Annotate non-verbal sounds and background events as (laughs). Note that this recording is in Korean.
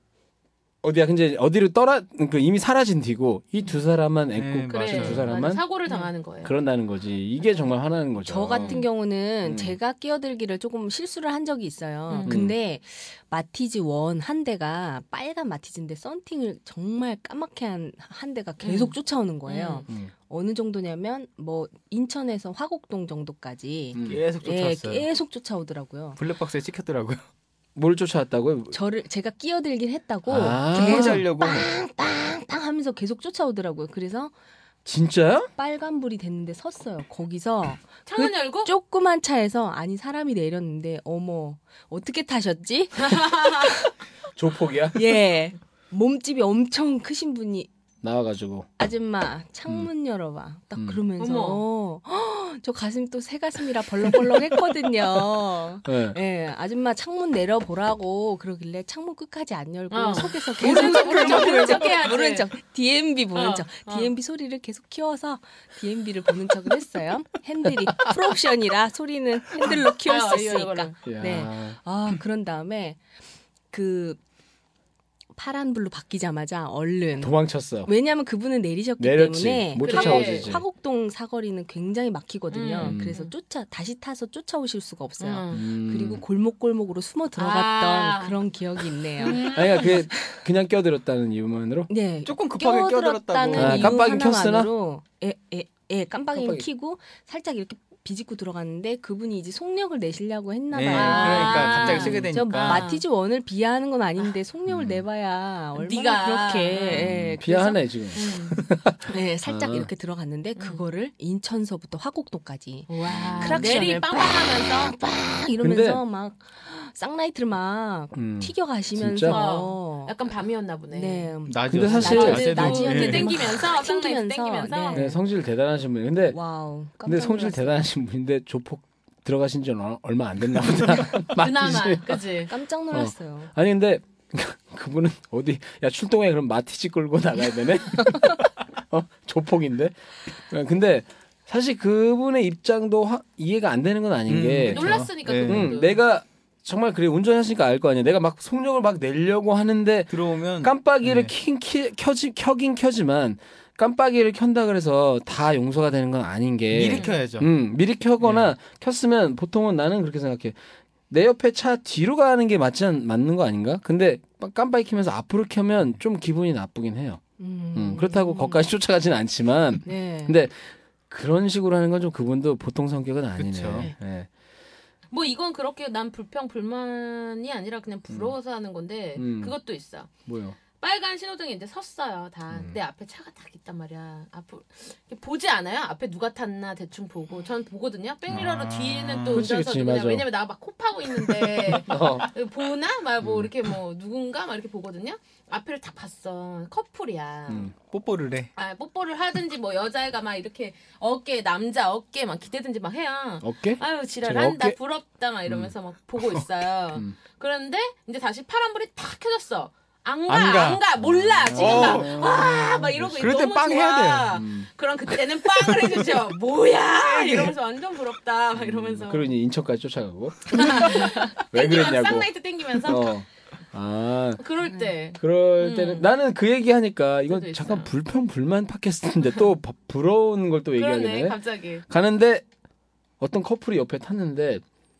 어디야? 근데 어디로 떨어 그 이미 사라진 뒤고 이 두 사람만 네, 애 그래. 꼽힌 두 맞아요. 사람만 맞아, 사고를 당하는 거예요. 그런다는 거지. 이게 정말 화나는 거죠. 어. 저 같은 경우는 음. 제가 끼어들기를 조금 실수를 한 적이 있어요. 음. 근데 마티즈 원 한 대가 빨간 마티즈인데 썬팅을 정말 까맣게 한 한 대가 계속 음. 쫓아오는 거예요. 음. 어느 정도냐면 뭐 인천에서 화곡동 정도까지 음. 계속 예, 쫓아왔어요. 계속 쫓아오더라고요. 블랙박스에 찍혔더라고요. 뭘 쫓아왔다고요? 저를 제가 끼어들긴 했다고 아. 계속 하려고 땅땅 하면서 계속 쫓아오더라고요. 그래서 진짜야? 빨간불이 됐는데 섰어요. 거기서 그 창문 열고 조그만 차에서 아니 사람이 내렸는데 어머 어떻게 타셨지? 조폭이야? (laughs) 예. 몸집이 엄청 크신 분이 나와가지고. 아줌마 창문 열어봐 딱 음. 그러면서 어머. 헉, 저 가슴이 또 새 가슴이라 벌렁벌렁 했거든요. 예. 예, 아줌마 창문 내려보라고 그러길래 창문 끝까지 안 열고 어. 속에서 계속 모른 척 모른 척 모른 척 해야지. 모른 척 DMB 보는 어, 척 어. DMB 소리를 계속 키워서 DMB를 보는 척을 했어요. 핸들이 프로옵션이라 소리는 핸들로 키울 아, 수 이거, 이거, 있으니까. 야. 네. 아 그런 다음에 그 파란 불로 바뀌자마자 얼른 도망쳤어. 왜냐하면 그분은 내리셨기 내렸지. 때문에 못 그래. 쫓아오지. 화곡동 사거리는 굉장히 막히거든요. 음. 그래서 쫓아 다시 타서 쫓아오실 수가 없어요. 응. 음. 그리고 골목골목으로 숨어 들어갔던 아. 그런 기억이 있네요. 아니 그러니까 그게 그냥 껴들었다는 이유만으로 네. 조금 급하게 껴들었다는 껴들었다고. 아, 이유 깜빡이 켰으나? 하나만으로 예, 예, 예, 깜빡이 깜빡이. 켜고 살짝 이렇게 비집고 들어갔는데 그분이 이제 속력을 내시려고 했나 네, 봐요. 그러니까 갑자기 쓰게 예, 저뭐 되니까. 마티즈 원을 비하하는 건 아닌데 속력을 음. 내봐야 얼마나 네가. 그렇게 예, 음, 비하하네 지금. 그래서, 네, 살짝 아. 이렇게 들어갔는데 그거를 인천서부터 화곡도까지 음. 와. 크락션을 아, 내리 빵빵하면서 막 이러면서 막 쌍라이트를 막 음. 튀겨가시면서 약간 밤이었나 보네. 네 낮이었어요. 예. 근데 사실- 낮에도 낮이었는데 이렇게 네. 땡기면서 막 땡기면서 튕기면서, 땡기면서 네, 성질 대단하신 분이. 근데 와우 깜짝 근데 성질 놀랐어요. 대단하신 분인데 조폭 들어가신 지는 얼- 얼마 안 됐나 보다. (laughs) (laughs) 그나마 그지. 깜짝 놀랐어요. 아니 근데 (laughs) 그분은 어디 야 출동해 그럼 마티즈 끌고 나가야 되네. (laughs) 어? 조폭인데. 어, 근데 사실 그분의 입장도 화- 이해가 안 되는 건 아닌 음, 게 그렇죠. 놀랐으니까 네. 그분도. 음, 내가 정말 그래 운전하시니까 알 거 아니야. 내가 막 속력을 막 내려고 하는데 들어오면 깜빡이를 네. 킨, 키, 켜지, 켜긴 켜지만 깜빡이를 켠다 그래서 다 용서가 되는 건 아닌 게 미리 켜야죠. 음, 미리 켜거나 켰으면 보통은 나는 그렇게 생각해. 내 옆에 차 뒤로 가는 게 맞지 않, 맞는 거 아닌가? 근데 빡- 깜빡이 켜면서 앞으로 켜면 좀 기분이 나쁘긴 해요. 음. 음, 그렇다고 거기까지 (laughs) 쫓아가진 않지만 네. 근데 그런 식으로 하는 건 좀 그분도 보통 성격은 그쵸. 아니네요. 예. 뭐 이건 그렇게 난 불평 불만이 아니라 그냥 부러워서 하는 건데 음. 그것도 있어. 뭐요? 빨간 신호등에 이제 섰어요. 다 음. 내 앞에 차가 딱 있단 말이야. 앞으로 이렇게 보지 않아요? 앞에 누가 탔나 대충 보고 전 보거든요. 백미러로 아. 뒤에는 또 그치, 운전석 그치, 그냥 맞아. 왜냐면 나 막 (laughs) 코파고 있는데 어. 보나 막 음. 뭐 이렇게 뭐 누군가 막 이렇게 보거든요. 앞을 다 봤어. 커플이야. 음. 뽀뽀를 해. 아 뽀뽀를 하든지 뭐 여자애가 막 이렇게 어깨 남자 어깨 막 기대든지 막 해요. 어깨? 제가 아유 지랄한다 어깨- 부럽다 막 이러면서 막 보고 있어요. 음. 그런데 이제 다시 파란불이 탁 켜졌어. 안 가, 안 안 가, 가. 몰라. 지금 어. 막와막 이러고 그럴 땐 너무 빵 좋아. 해야 음. 그럼 그때는 빵을 해주죠. 뭐야 이러면서 완전 부럽다 막 이러면서 그러니 인천까지 쫓아가고 왜 땡기면서 그랬냐고. 쌍라이트 땡기면서 어. 아 그럴 때 그럴 음. 때는 나는 그 얘기하니까 이건 그래도 잠깐 있어요. 불평 불만 팟캐스트인데 또 바- 부러운 걸 또 얘기하게 그러네 되네. 갑자기. 어, 가는데 어떤 커플이 옆에 탔는데